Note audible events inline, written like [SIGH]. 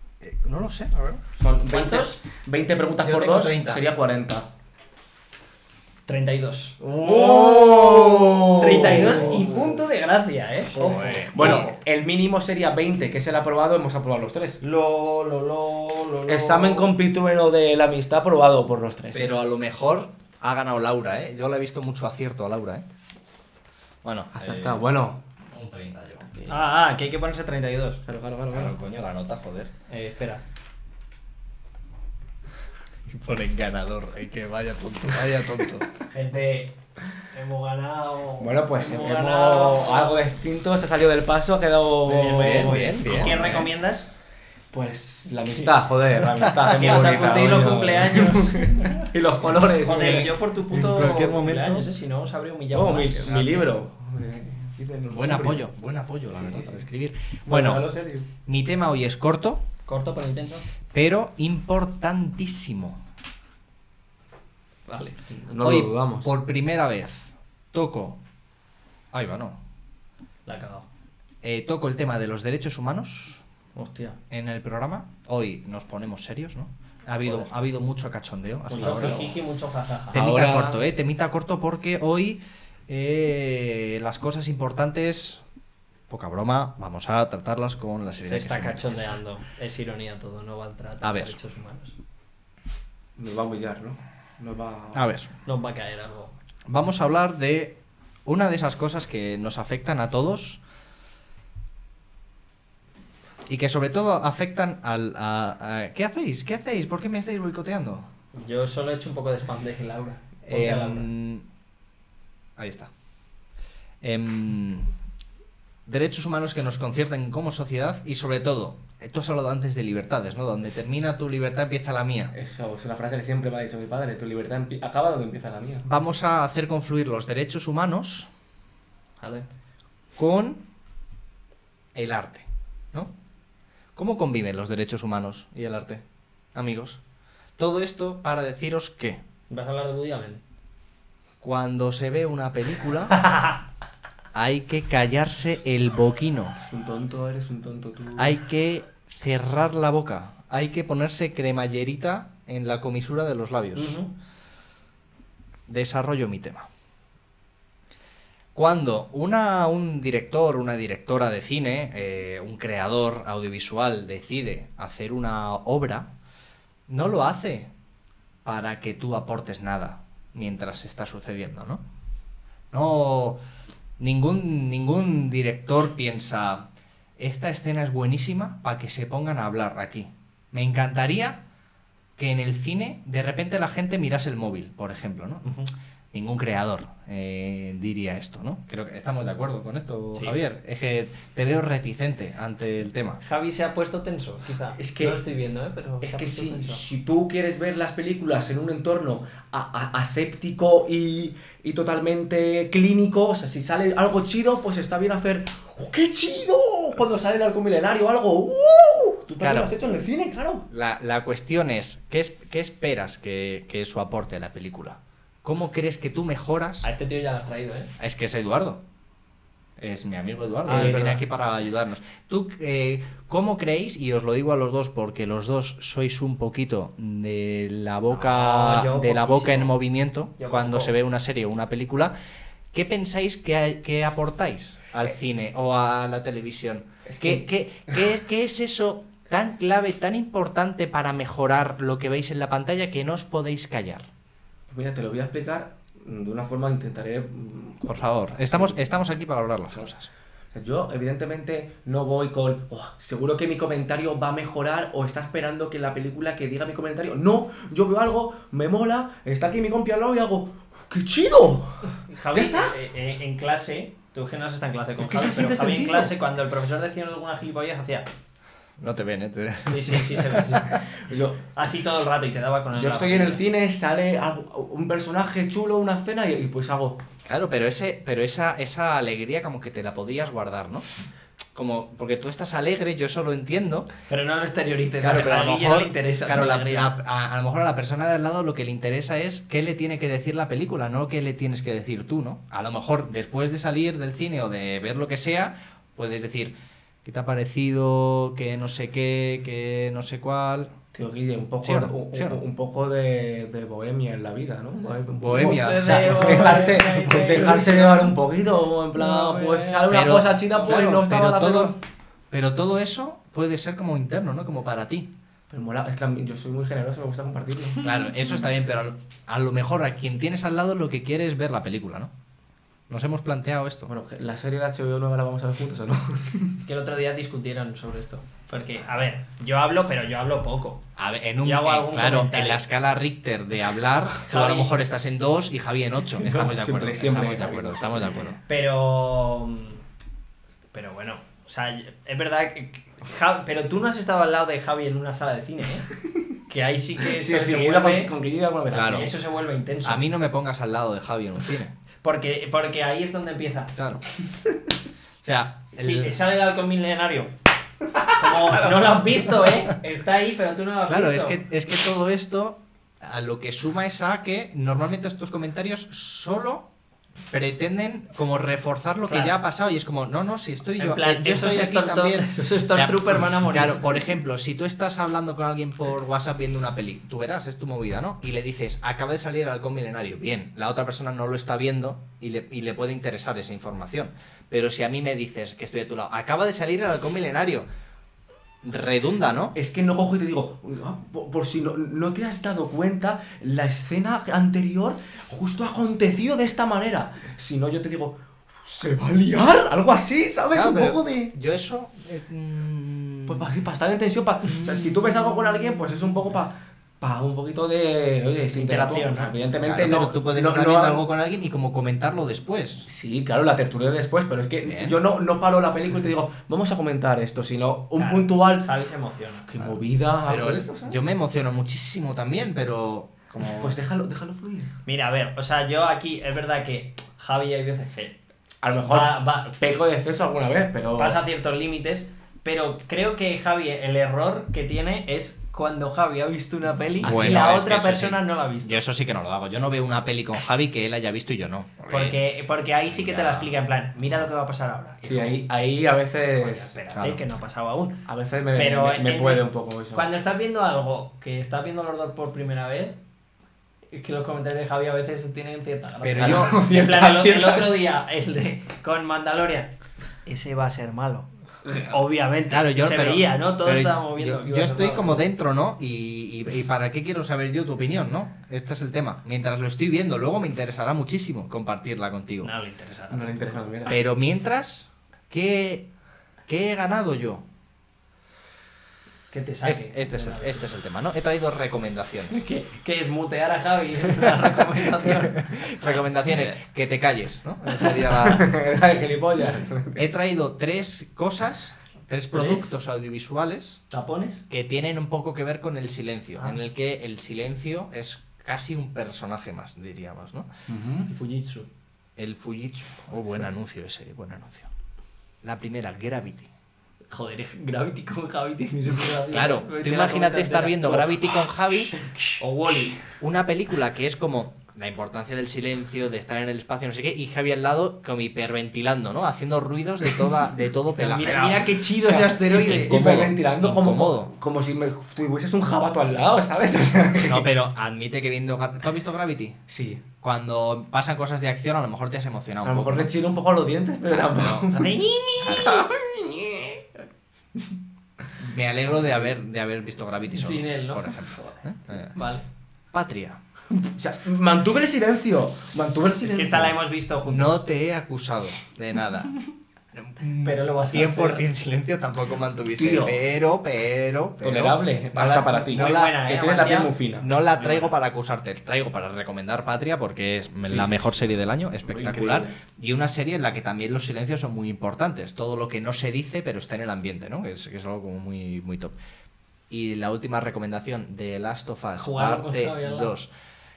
eh, no lo sé, a ver. Son 20, ¿Cuántos? 20 preguntas Yo por tengo 2, 30. sería 40. 32. ¡Oh! 32 y punto de gracia, eh. Ojo. Pues, Bueno, el mínimo sería 20, que es el aprobado, hemos aprobado los tres. Lo, lo, lo, lo, lo. Examen compitúmeno de la amistad aprobado por los tres. Pero a lo mejor ha ganado Laura, ¿eh? Yo le he visto mucho acierto a Laura, ¿eh? Bueno, Acertado, eh, bueno. un 30 yo. Ah, ah, que hay que ponerse 32. Claro, claro, claro, Claro, claro. coño, la nota, joder. [LAUGHS] Eh, espera. Y ponen ganador, eh, que vaya tonto, vaya tonto. Gente, hemos ganado. Bueno, pues hemos ganado. algo distinto, se ha salido del paso, ha quedado. bien, bien, bien. ¿Qué Bien. recomiendas? Pues la amistad, joder, la [LAUGHS] amistad. es Que muy os bonita, apuntéis los coño. cumpleaños. [LAUGHS] y los colores. Joder, mira. yo por tu puto. En cualquier momento. cumpleaños, eh, si no, os habría humillado. Oh, mi, más. mi libro. [LAUGHS] buen apoyo, buen apoyo, la verdad, para escribir. Bueno, Bueno, mi tema hoy es corto, Corto pero intenso. pero importantísimo. Vale. no hoy, lo dudamos. por primera vez, toco. Ahí va, no. La he cagado. Eh, toco el tema de los derechos humanos Hostia. en el programa. Hoy nos ponemos serios, ¿no? Ha habido, Joder. ha habido mucho cachondeo hasta Mucho ahora. jijiji, mucho jajaja. Temita Ahora- corto, ¿eh? Temita corto porque hoy eh, las cosas importantes, poca broma, vamos a tratarlas con la seriedad. Se que está se merecen. cachondeando. Es ironía todo, no va a tratar A ver. derechos humanos. Nos va a humillar, ¿no? Nos va A ver, Nos va a caer algo. vamos a hablar de una de esas cosas que nos afectan a todos y que sobre todo afectan al... a- a- ¿Qué hacéis? ¿Qué hacéis? ¿Por qué me estáis boicoteando? Yo solo he hecho un poco de spam de Laura. Ponte Eh, a Laura. mm. Em, ahí está. Em, derechos humanos que nos concierten como sociedad y sobre todo, eh, tú has hablado antes de libertades, ¿no? Donde termina tu libertad empieza la mía. Eso es una frase que siempre me ha dicho mi padre, tu libertad empie- acaba donde empieza la mía. Vamos a hacer confluir los derechos humanos Vale. con el arte, ¿no? ¿Cómo conviven los derechos humanos y el arte, amigos? Todo esto para deciros que ¿Vas a hablar de Woody Allen? cuando se ve una película hay que callarse el boquino, Es un tonto, eres un tonto tú. hay que cerrar la boca, hay que ponerse cremallerita en la comisura de los labios. Ujú. desarrollo mi tema. Cuando una, un director, una directora de cine, eh, un creador audiovisual decide hacer una obra, no lo hace para que tú aportes nada mientras está sucediendo, ¿no? No, ningún, ningún director piensa, esta escena es buenísima para que se pongan a hablar aquí. Me encantaría que en el cine de repente la gente mirase el móvil, por ejemplo, ¿no? Ningún creador eh, diría esto, ¿no? Creo que estamos de acuerdo con esto, Sí. Javier. Es que te veo reticente ante el tema. Javi se ha puesto tenso, quizá. Es que- No lo estoy viendo, ¿eh? Pero Es se ha que puesto si, tenso. si tú quieres ver las películas en un entorno a- a- aséptico y, y totalmente clínico, o sea, si sale algo chido, pues está bien hacer ¡Oh, ¡Qué chido! Cuando sale el arco milenario o algo ¡Uh! Tú también Claro. lo has hecho en el cine, claro. La, la cuestión es, ¿qué, es- qué esperas que, que eso aporte a la película? ¿Cómo crees que tú mejoras? A este tío ya lo has traído, ¿eh? Es que es Eduardo. Es mi amigo Eduardo. Ah, es que viene verdad. aquí para ayudarnos. ¿Tú eh, cómo creéis? Y os lo digo a los dos porque los dos sois un poquito de la boca, No, yo de la boca en poquísimo. movimiento Yo cuando poco. se ve una serie o una película. ¿Qué pensáis que, hay- que aportáis al cine o a la televisión? es ¿Qué, que- qué- qué- qué es eso tan clave, tan importante para mejorar lo que veis en la pantalla que no os podéis callar? Pues mira, te lo voy a explicar mm, de una forma, intentaré... mm, Por favor, estamos, estamos aquí para hablar las cosas. O sea, Yo, evidentemente, no voy con, "Oh, seguro que mi comentario va a mejorar o está esperando que la película que diga mi comentario. No, yo veo algo, me mola, está aquí mi compi al lado y hago, "Oh, ¡qué chido! Javi, ¿Ya está? eh, eh, en clase, tú que no has estado en clase con Es que es Javi, así pero de Javi en sencillo. clase, cuando el profesor decía alguna gilipollas, hacía. No te ven, ¿eh? Te- Sí, sí, sí, se ve. sí. Yo, Así todo el rato y te daba Ah, con el. yo lado. estoy en el cine, sale algo- un personaje chulo, una escena y, y pues hago, Claro, pero ese, pero esa, esa alegría como que te la podías guardar, ¿no? Como, porque tú estás alegre, yo eso lo entiendo. Pero no lo exteriorices. Claro, pero a lo Javi ya mejor le interesa. claro, tu la- alegría. la- a, a lo mejor a la persona de al lado lo que le interesa es qué le tiene que decir la película, no qué le tienes que decir tú, ¿no? A lo mejor después de salir del cine o de ver lo que sea, puedes decir qué te ha parecido, que no sé qué, que no sé cuál. tío Guille, un poco, Sí o no, un, sí o no. un poco de, de bohemia en la vida, ¿no? Un poco- Bohemia. Dulce o sea, [LAUGHS] de bohemia, Dejarse, baby. dejarse llevar un poquito, en plan, No, pues eh. sale una Pero- cosa chida, pues claro, no estaba pero la todo, peli- pero todo eso puede ser como interno, ¿no? Como para ti. Pero mola, es que a mí- yo soy muy generoso, me gusta compartirlo. Claro, eso está bien, pero a lo mejor a quien tienes al lado lo que quiere es ver la película, ¿no? Nos hemos planteado esto. Bueno, que la serie de HBO nueva la vamos a ver juntos o [LAUGHS] no. Que el otro día discutieron sobre esto. Porque, a ver, yo hablo, pero yo hablo poco. A ver, en un, Yo hago en- algún claro, comentario. en la escala Richter de [LAUGHS] hablar, tú a Javi- lo mejor estás en 2 y Javi en 8. Estamos de acuerdo, Siempre, siempre, estamos de Javi. acuerdo, estamos de acuerdo. Pero. Pero bueno. O sea, es verdad que. Ja- pero tú no has estado al lado de Javi en una sala de cine, ¿eh? Que ahí sí que eso, se, una vuelve, con, con Guille alguna vez. Claro. eso se vuelve intenso. A mí no me pongas al lado de Javi en un cine. Porque, porque ahí es donde empieza. Claro. [LAUGHS] O sea, el- Sí, sale el halcón milenario. Como, no lo has visto, ¿eh? Está ahí, pero tú no lo has Claro, es visto. que, es que todo esto a lo que suma es a que normalmente estos comentarios solo pretenden como reforzar lo Claro. que ya ha pasado y es como, no, no, si estoy En yo, plan, yo esos estoy aquí Stormtro- también. esos Stormtrooper van a morir. Claro, por ejemplo, si tú estás hablando con alguien por WhatsApp viendo una peli, tú verás, es tu movida, ¿no? Y le dices, acaba de salir el halcón milenario, bien, la otra persona no lo está viendo y le, y le puede interesar esa información. Pero si a mí me dices que estoy a tu lado, acaba de salir el halcón milenario, redunda, ¿no? Es que no cojo y te digo, "Ah, por, por si no, no te has dado cuenta, la escena anterior justo ha acontecido de esta manera. Si no, yo te digo, ¿se va a liar? Algo así, ¿sabes? Claro, Pues Un pero poco de. Yo eso. eh, mm, pues para estar en tensión, para, si tú ves algo con alguien, pues es un poco para pa un poquito de oye, se Interacción, interactúa, o sea, ¿no? Evidentemente Claro, no. pero tú puedes no- estar no- viendo algo con alguien y como comentarlo después. Sí, claro, la tertulia después, pero es que Bien. yo no, no paro la película y te digo, vamos a comentar esto, sino un Claro. puntual. Javi se emociona. Qué movida. Pero pues, o sea, yo me emociono muchísimo también, pero como pues déjalo, déjalo fluir. Mira, a ver, o sea, yo aquí es verdad que Javi hay veces que A lo mejor va, va- peco de exceso alguna vez, pero. pasa ciertos límites, pero creo que Javi, el error que tiene es cuando Javi ha visto una peli y Bueno, la es que otra eso persona sí. no la ha visto. yo eso sí que no lo hago. Yo no veo una peli con Javi que él haya visto y yo no. Porque, porque ahí sí que te Ya. la explica en plan, mira lo que va a pasar ahora. Y Sí, como, ahí, ahí a "Oye, veces. espérate, claro. que no ha pasado aún. A veces me, Pero me- me en- puede un poco eso. Cuando estás viendo algo que estás viendo los dos por primera vez, es que los comentarios de Javi a veces tienen cierta gracia. Pero yo- [LAUGHS] En cierta- plan, el, o- el cierta- otro día, el de con Mandalorian, ese va a ser malo. Obviamente. Eh, Claro, yo se pero- veía, ¿no? Todos pero estábamos viendo Yo, que iba yo a ser estoy malo. como dentro, ¿no? Y, y- y para qué quiero saber yo tu opinión, ¿no? Este es el tema. Mientras lo estoy viendo, luego me interesará muchísimo compartirla contigo. No le interesa. No le interesa la mierda. Pero mientras, ¿qué, qué he ganado yo? Que te saque. Este, este es el, este es el tema, ¿no? He traído [LAUGHS] recomendaciones. Que, que es mutear a Javi [LAUGHS] la recomendación. Recomendaciones, que te calles, ¿no? Esa sería la- Era de gilipollas. He traído tres cosas, tres productos audiovisuales ¿Tapones? que tienen un poco que ver con el silencio, Ah. en el que el silencio es casi un personaje más, diríamos, ¿no? ¿Mm? Y Fujitsu. El Fujitsu. Oh, buen anuncio ese, buen anuncio. La primera, Gravity. Joder, es Gravity con Javi tiene su propia vida. Claro, Me tú tiene la imagínate cabeza estar entera. viendo Gravity con Javi, O Wally. [LAUGHS] una película que es como la importancia del silencio, de estar en el espacio, no sé qué, y Javi al lado como hiperventilando, ¿no? Haciendo ruidos de toda de todo pelaje. Mira, mira qué chido ese asteroide. Incómodo, Hiperventilando como, incómodo. como si me tuvieses un jabato al lado, ¿sabes? [LAUGHS] O sea, [LAUGHS] No, pero admite que viendo... Gra- ¿Tú has visto Gravity? sí. Cuando pasan cosas de acción, a lo mejor te has emocionado A un lo poco. mejor le chino un poco los dientes, pero tampoco. Me alegro de haber, de haber visto Gravity solo, Sin él, ¿no? por ejemplo. [LAUGHS] ¿eh? Vale. Patria. O sea, mantuve el silencio. Mantuve el Es silencio. que esta la hemos visto juntos. No te he acusado de nada. [LAUGHS] Pero lo vas a 100% silencio tampoco mantuviste. Tío. Pero, pero, pero- Tolerable, no hasta la- para ti. No Muy la, buena, que eh, tiene la piel Amantea. muy fina. no la Muy traigo buena. para acusarte, traigo para recomendar Patria porque es la sí, mejor serie del año, espectacular. Increíble. Y una serie en la que también los silencios son muy importantes. Todo lo que no se dice, pero está en el ambiente, ¿no? Es, es algo como muy, muy top. Y la última recomendación de Last of Us, Jugarlo con parte Javi al lado. 2.